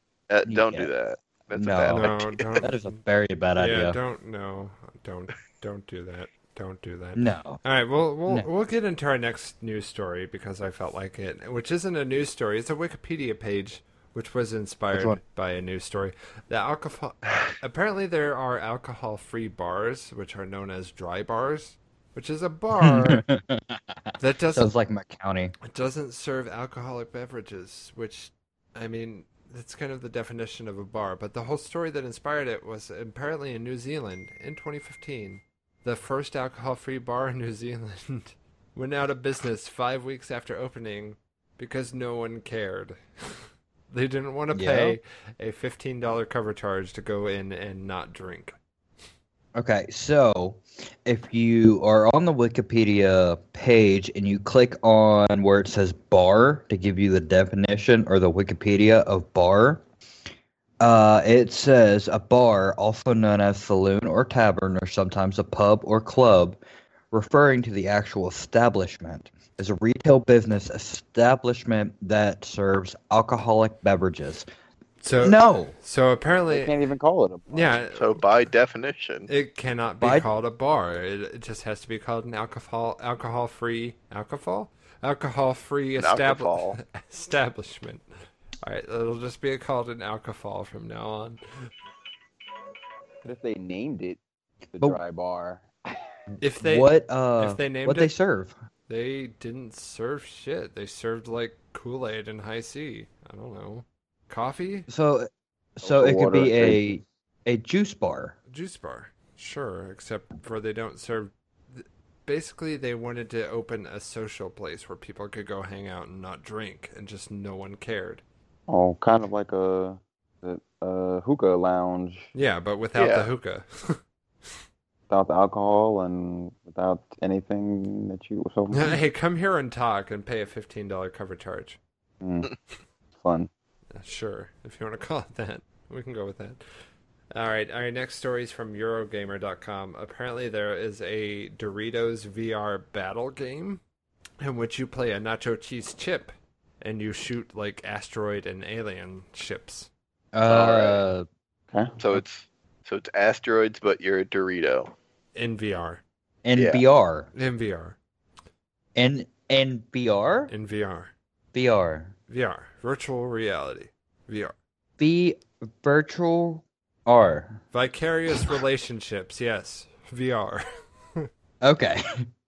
Uh, don't Yeah. do that. That's No. a bad No, idea. don't. that is a very bad Yeah, idea. don't no, don't don't do that. Don't do that. no. All right, we'll we'll No. we'll get into our next news story because I felt like it, which isn't a news story. It's a Wikipedia page which was inspired one? by a news story. The alcohol apparently there are alcohol-free bars, which are known as dry bars, which is a bar that doesn't Sounds like my county. doesn't serve alcoholic beverages, which I mean, that's kind of the definition of a bar. But the whole story that inspired it was apparently in New Zealand in 2015, the first alcohol free bar in New Zealand went out of business five weeks after opening because no one cared. they didn't want to Yeah. pay a $15 cover charge to go in and not drink. Okay, so if you are on the Wikipedia page and you click on where it says bar to give you the definition or the Wikipedia of bar, uh, it says a bar, also known as saloon or tavern, or sometimes a pub or club, referring to the actual establishment, is a retail business establishment that serves alcoholic beverages. So, No! so They apparently, can't even call it a bar. yeah, So by definition, It cannot be By- called a bar. It, it just has to be called an alcohol alcohol free alcohol alcohol free An alcohol. establishment. establishment. All right, it'll just be called an alcohol from now on. What if they named it the But- dry bar? If they what uh, if they named what it- they serve? they didn't serve shit. They served like Kool Aid and high C. I don't know, coffee, So, uh, so it could water be a and a juice bar. juice bar. Sure, except for they don't serve. Basically, they wanted to open a social place where people could go hang out and not drink, and just no one cared. Oh, kind of like a the uh, hookah lounge Yeah, but without Yeah. the hookah. without the alcohol and without anything that you so hey, come here and talk and pay a fifteen dollar cover charge. Mm. fun. Uh, Sure, if you want to call it that, we can go with that. All right, our next story is from Eurogamer.com. Apparently, there is a Doritos VR battle game in which you play a nacho cheese chip and you shoot like asteroid and alien ships. Uh, Okay. so it's so it's asteroids, but you're a Dorito. In VR. NBR, In VR. N NBR, In VR. BR, VR. Virtual reality. VR. B virtual R. Vicarious relationships, yes. VR. Okay,